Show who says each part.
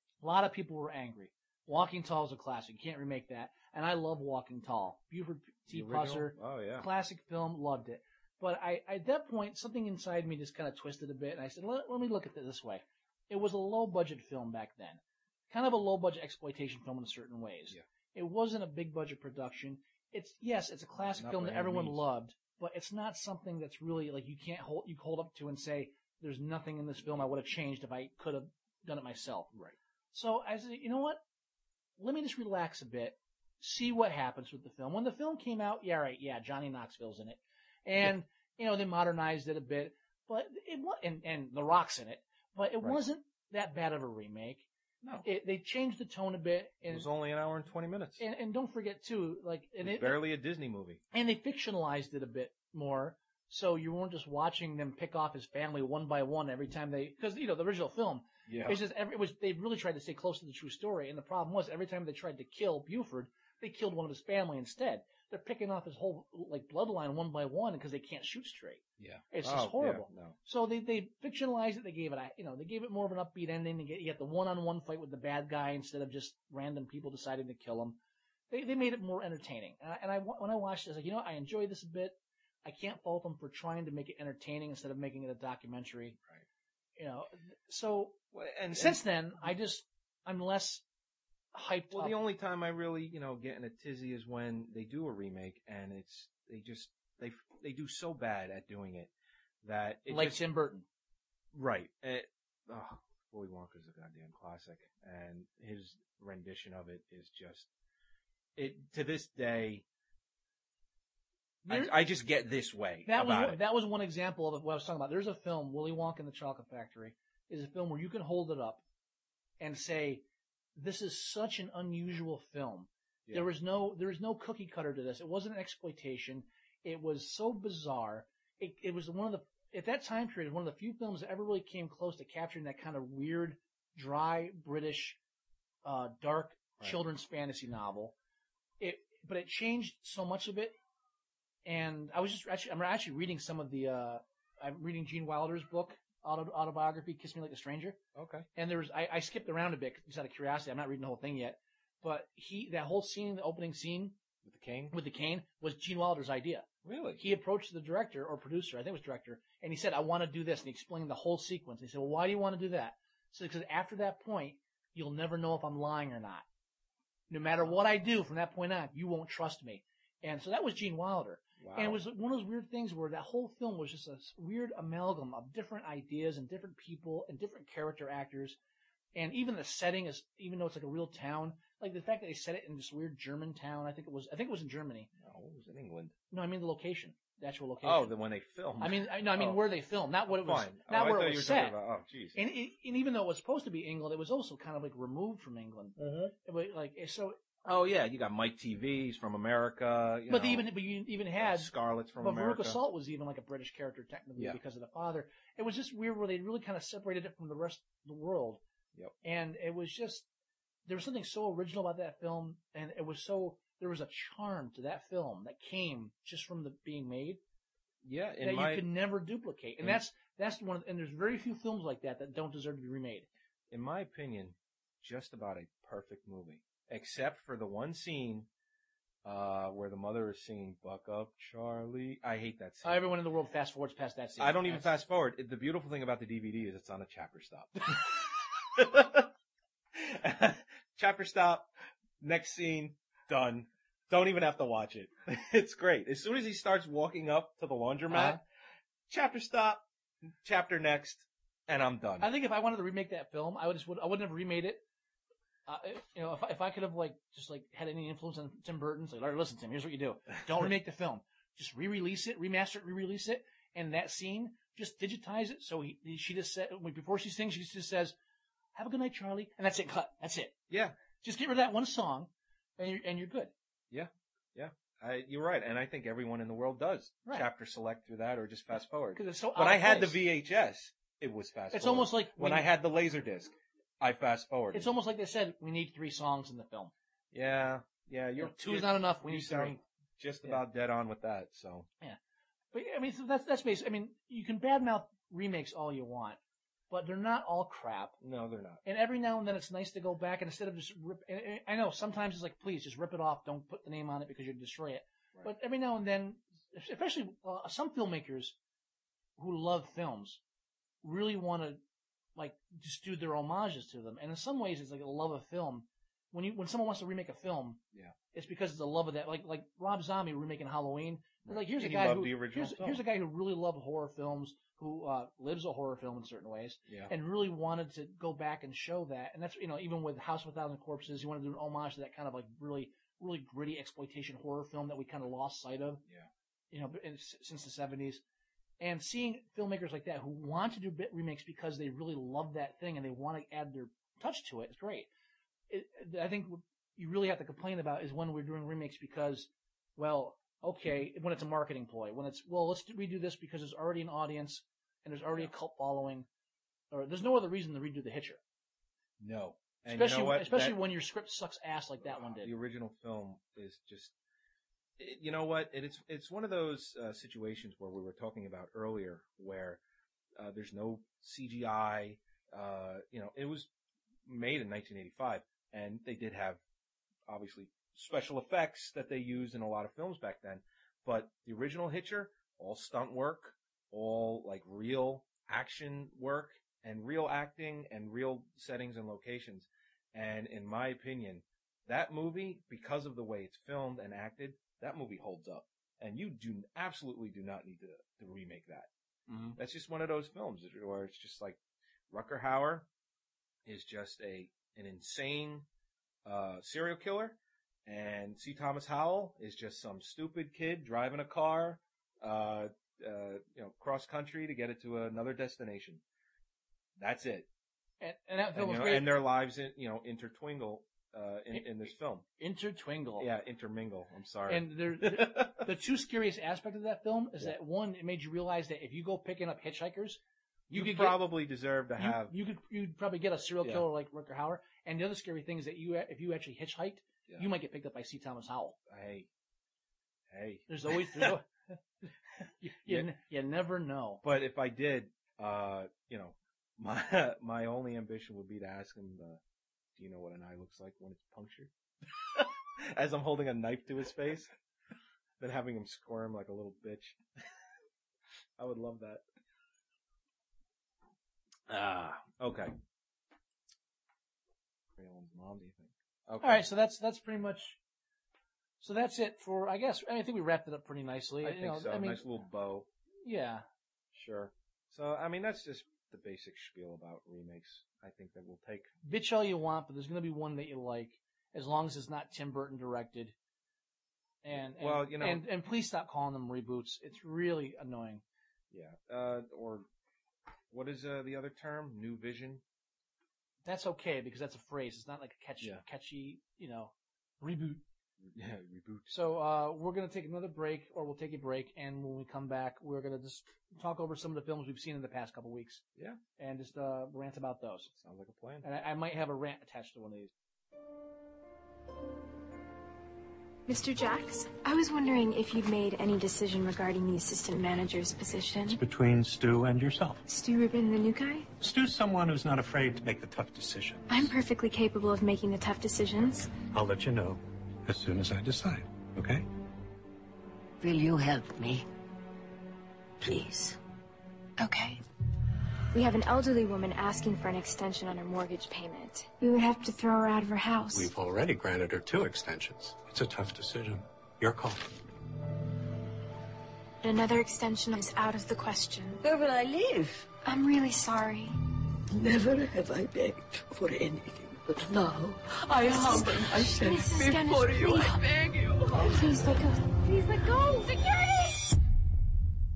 Speaker 1: A lot of people were angry. Walking Tall is a classic. You can't remake that. And I love Walking Tall. Buford T.
Speaker 2: The original?
Speaker 1: Pusser,
Speaker 2: Oh yeah.
Speaker 1: classic film, loved it. But I, at that point, something inside me just kind of twisted a bit, and I said, let, let me look at it this way. It was a low budget film back then. Kind of a low budget exploitation film in certain ways.
Speaker 2: Yeah.
Speaker 1: It wasn't a big budget production. It's, yes, it's a classic
Speaker 2: Not
Speaker 1: film
Speaker 2: by
Speaker 1: that
Speaker 2: any
Speaker 1: everyone
Speaker 2: means.
Speaker 1: loved, but it's not something that's really like you can't hold, you hold up to and say, there's nothing in this film I would have changed if I could have done it myself.
Speaker 2: Right.
Speaker 1: So I said, you know what? Let me just relax a bit, see what happens with the film. When the film came out, yeah, right, yeah, Johnny Knoxville's in it, and you know they modernized it a bit, but it was and and The Rock's in it, but it
Speaker 2: Right.
Speaker 1: wasn't that bad of a remake.
Speaker 2: No.
Speaker 1: It, they changed the tone a bit,
Speaker 2: It
Speaker 1: and,
Speaker 2: was only an hour and 20 minutes.
Speaker 1: and and don't forget too, like
Speaker 2: It
Speaker 1: and
Speaker 2: was
Speaker 1: it,
Speaker 2: barely a Disney movie.
Speaker 1: and they fictionalized it a bit more. So you weren't just watching them pick off his family one by one every time they, because you know the original film,
Speaker 2: Yeah.
Speaker 1: it's just every, it was they really tried to stay close to the true story, and the problem was every time they tried to kill Buford, they killed one of his family instead. They're picking off his whole like bloodline one by one because they can't shoot straight.
Speaker 2: Yeah.
Speaker 1: It's just
Speaker 2: Oh, yeah,
Speaker 1: horrible.
Speaker 2: no.
Speaker 1: So they they fictionalized it. They gave it a you know they gave it more of an upbeat ending. They get you got the one on one fight with the bad guy instead of just random people deciding to kill him. They they made it more entertaining. And I, and I wa- when I watched it, I was like you know what? I enjoy this a bit. I can't fault them for trying to make it entertaining instead of making it a documentary.
Speaker 2: Right.
Speaker 1: You know, so
Speaker 2: Well, And, and
Speaker 1: since then, I just I'm less hyped
Speaker 2: well,
Speaker 1: up.
Speaker 2: the only time I really, you know, get in a tizzy is when they do a remake and it's they just they they do so bad at doing it that it
Speaker 1: like
Speaker 2: just,
Speaker 1: Tim Burton,
Speaker 2: Right. It, oh, Willy Wonka's a goddamn classic, and his rendition of it is just it to this day. I,
Speaker 1: There-
Speaker 2: I just get this way
Speaker 1: that was
Speaker 2: about
Speaker 1: one,
Speaker 2: it.
Speaker 1: that was one example of what I was talking about. There's a film, Willy Wonka and the Chocolate Factory, is a film where you can hold it up and say, "This is such an unusual film.
Speaker 2: Yeah.
Speaker 1: There was no there was no cookie cutter to this. It wasn't an exploitation. It was so bizarre. It, it was one of the at that time period one of the few films that ever really came close to capturing that kind of weird, dry British, uh, dark
Speaker 2: Right.
Speaker 1: children's fantasy novel. It but it changed so much of it, and I was just actually I'm actually reading some of the uh, I'm reading Gene Wilder's book auto, autobiography Kiss Me Like a Stranger
Speaker 2: okay.
Speaker 1: and there was I, I skipped around a bit just out of curiosity. I'm not reading the whole thing yet, but he that whole scene, the opening scene
Speaker 2: With the king,
Speaker 1: with the cane, was Gene Wilder's idea.
Speaker 2: really?
Speaker 1: He approached the director or producer, I think it was director, and he said, "I want to do this," and he explained the whole sequence. He said, "Well, why do you want to do that?" So because after that point, you'll never know if I'm lying or not. No matter what I do from that point on, you won't trust me. And so that was Gene Wilder.
Speaker 2: wow.
Speaker 1: And it was one of those weird things where that whole film was just a s- weird amalgam of different ideas and different people and different character actors. And even the setting is, even though it's like a real town, like the fact that they set it in this weird German town, I think it was, I think it was in Germany.
Speaker 2: no, it was in England.
Speaker 1: No, I mean the location, the actual location.
Speaker 2: Oh, the when they filmed.
Speaker 1: I mean, I, no, I mean
Speaker 2: Oh.
Speaker 1: where they filmed, not what it was,
Speaker 2: Fine. Oh,
Speaker 1: not
Speaker 2: I
Speaker 1: where
Speaker 2: thought
Speaker 1: it
Speaker 2: you
Speaker 1: was
Speaker 2: were
Speaker 1: set.
Speaker 2: talking About, oh, jeez.
Speaker 1: And, it, and even though it was supposed to be England, it was also kind of like removed from England.
Speaker 2: Mm-hmm.
Speaker 1: It was like, so,
Speaker 2: Oh yeah, you got Mike TV's from America. You
Speaker 1: but they
Speaker 2: know,
Speaker 1: even, but you even
Speaker 2: uh,
Speaker 1: had
Speaker 2: Scarlett's from
Speaker 1: but
Speaker 2: America.
Speaker 1: Veruca Salt was even like a British character technically
Speaker 2: Yeah.
Speaker 1: because of the father. It was just weird where they really kind of separated it from the rest of the world.
Speaker 2: Yep.
Speaker 1: And it was just there was something so original about that film, and it was so there was a charm to that film that came just from the being made
Speaker 2: yeah, in
Speaker 1: that
Speaker 2: my
Speaker 1: you could never duplicate. And
Speaker 2: in-
Speaker 1: that's that's one. Of, and there's very few films like that that don't deserve to be remade.
Speaker 2: in my opinion, just about a perfect movie, except for the one scene uh, where the mother is singing "Buck Up, Charlie." I hate that scene.
Speaker 1: Everyone in the world fast forwards past that scene.
Speaker 2: I don't even
Speaker 1: That's-
Speaker 2: fast forward. It- The beautiful thing about the DVD is it's on a chapter stop. chapter stop. Next scene. Done. Don't even have to watch it. It's great. As soon as he starts walking up to the laundromat,
Speaker 1: Uh-huh.
Speaker 2: chapter stop. Chapter next, and I'm done.
Speaker 1: I think if I wanted to remake that film, I would just would I wouldn't have remade it. Uh, you know, if I, if I could have like just like had any influence on Tim Burton's, like, all right, listen, Tim, here's what you do: don't remake the film, just re-release it, remaster it, re-release it, and that scene, just digitize it. So he, he- she just said before she sings, she just says, "Have a good night, Charlie," and that's it. Cut. That's it.
Speaker 2: Yeah.
Speaker 1: Just get rid of that one song, and you're, and you're good.
Speaker 2: I, you're right, and I think everyone in the world does
Speaker 1: Right.
Speaker 2: chapter select through that or just fast forward.
Speaker 1: Because it's so.
Speaker 2: When
Speaker 1: out
Speaker 2: I
Speaker 1: of
Speaker 2: had the
Speaker 1: place.
Speaker 2: VHS, it was fast.
Speaker 1: it's
Speaker 2: forward.
Speaker 1: almost like
Speaker 2: when I had the laser disc, I fast forward.
Speaker 1: It's almost like they said we need three songs in the film.
Speaker 2: yeah, yeah. You're
Speaker 1: two
Speaker 2: you're
Speaker 1: is not enough. We
Speaker 2: you
Speaker 1: need
Speaker 2: sound-
Speaker 1: three.
Speaker 2: just
Speaker 1: Yeah.
Speaker 2: about dead on with that. So
Speaker 1: But yeah, I mean, so that's that's basically. I mean, you can badmouth remakes all you want, but they're not all crap.
Speaker 2: no, they're not.
Speaker 1: And every now and then, it's nice to go back and instead of just rip. and- and I know sometimes it's like, please just rip it off. Don't put the name on it because you'll destroy it.
Speaker 2: Right.
Speaker 1: But every now and then, especially uh, some filmmakers who love films, really want to like just do their homages to them. And in some ways, it's like a love of film. When you when someone wants to remake a film,
Speaker 2: Yeah.
Speaker 1: it's because it's a love of that. Like like Rob Zombie remaking Halloween. It's Like here's
Speaker 2: He
Speaker 1: a guy
Speaker 2: loved
Speaker 1: who
Speaker 2: the original
Speaker 1: here's,
Speaker 2: film.
Speaker 1: here's a guy who really loved horror films, who uh, lives a horror film in certain ways
Speaker 2: Yeah,
Speaker 1: and really wanted to go back and show that. And that's, you know, even with House of a Thousand Corpses, you want to do an homage to that kind of like really, really gritty exploitation horror film that we kind of lost sight of.
Speaker 2: Yeah.
Speaker 1: You know, but in, since the 70s. And seeing filmmakers like that who want to do bit remakes because they really love that thing and they want to add their touch to it, it's great. It, I think what you really have to complain about is when we're doing remakes because, well, okay, when it's a marketing ploy, when it's, well, let's redo this because there's already an audience and there's already a cult following or there's no other reason to redo the Hitcher,
Speaker 2: no. And you know
Speaker 1: especially
Speaker 2: what?
Speaker 1: especially
Speaker 2: That-
Speaker 1: when your script sucks ass like that one
Speaker 2: The
Speaker 1: did.
Speaker 2: original film is just. it- you know what? It, it's it's one of those uh, situations where we were talking about earlier, where uh, there's no CGI. Uh, you know, it was made in 1985, and they did have obviously special effects that they used in a lot of films back then. But the original Hitcher, all stunt work, all like real action work, and real acting, and real settings and locations. And in my opinion, that movie, because of the way it's filmed and acted, that movie holds up. And you do absolutely do not need to, to remake that.
Speaker 1: Mhm.
Speaker 2: That's just one of those films where it's just like Rucker Hauer is just a an insane uh, serial killer, and C. Thomas Howell is just some stupid kid driving a car, uh, uh, you know, cross country to get it to another destination. That's it.
Speaker 1: And, and that
Speaker 2: And,
Speaker 1: film
Speaker 2: you
Speaker 1: was
Speaker 2: know,
Speaker 1: great.
Speaker 2: and their lives, in, you know, intertwingle uh, in, in this film.
Speaker 1: Intertwingle.
Speaker 2: Yeah, intermingle. I'm sorry.
Speaker 1: And there, the two scariest aspects of that film is
Speaker 2: Yeah.
Speaker 1: that one, it made you realize that if you go picking up hitchhikers,
Speaker 2: you,
Speaker 1: could get-
Speaker 2: probably deserve to
Speaker 1: you-
Speaker 2: have.
Speaker 1: you, could you'd probably get a serial
Speaker 2: Yeah.
Speaker 1: killer like Rucker Hauer. And the other scary thing is that you if you actually hitchhiked,
Speaker 2: Yeah.
Speaker 1: you might get picked up by C. Thomas Howell.
Speaker 2: hey, hey.
Speaker 1: There's always there's al- you, you,
Speaker 2: Yeah.
Speaker 1: n- you never know.
Speaker 2: But if I did, uh, you know, my my only ambition would be to ask him, uh, "Do you know what an eye looks like when it's punctured?" As I'm holding a knife to his face, then having him squirm like a little bitch. I would love that.
Speaker 3: Ah.
Speaker 2: Okay. Raylan's mom, do you think? Okay.
Speaker 1: All right, so that's that's pretty much. So that's it for I guess I, mean, I think we wrapped it up pretty nicely.
Speaker 2: I
Speaker 1: You
Speaker 2: think
Speaker 1: know,
Speaker 2: so.
Speaker 1: I mean,
Speaker 2: nice little bow.
Speaker 1: yeah,
Speaker 2: Sure. So, I mean, that's just the basic spiel about remakes. I think that we'll take.
Speaker 1: bitch all you want, but there's gonna be one that you like as long as it's not Tim Burton directed. And, and
Speaker 2: Well, you know-
Speaker 1: and, and please stop calling them reboots. It's really annoying.
Speaker 2: Yeah. Uh, or what is uh, the other term? New vision.
Speaker 1: That's okay because that's a phrase. It's not like a catchy,
Speaker 2: Yeah.
Speaker 1: catchy, you know, reboot.
Speaker 2: Yeah, reboot.
Speaker 1: So uh, we're gonna take another break, or we'll take a break, and when we come back, we're gonna just talk over some of the films we've seen in the past couple weeks.
Speaker 2: Yeah.
Speaker 1: and just uh, rant about those.
Speaker 2: Sounds like a plan.
Speaker 1: And I, I might have a rant attached to one of these.
Speaker 4: Mr. Jax, I was wondering if you'd made any decision regarding the assistant manager's position.
Speaker 5: between Stu and yourself.
Speaker 4: Stu Rubin, the new guy?
Speaker 5: Stu's someone who's not afraid to make the tough decisions.
Speaker 4: I'm perfectly capable of making the tough decisions.
Speaker 5: I'll let you know as soon as I decide, okay?
Speaker 6: Will you help me? Please.
Speaker 4: Okay. We have an elderly woman asking for an extension on her mortgage payment. We would have to throw her out of her house.
Speaker 5: We've already granted her two extensions. It's a tough decision. Your call.
Speaker 4: Another extension is out of the question.
Speaker 6: Where will I live?
Speaker 4: I'm really sorry.
Speaker 6: Never have I begged for anything, but now I humble myself
Speaker 4: Mrs. Dennis,
Speaker 6: before you.
Speaker 4: please.
Speaker 6: I beg you.
Speaker 4: Please let go. Please let go. Security!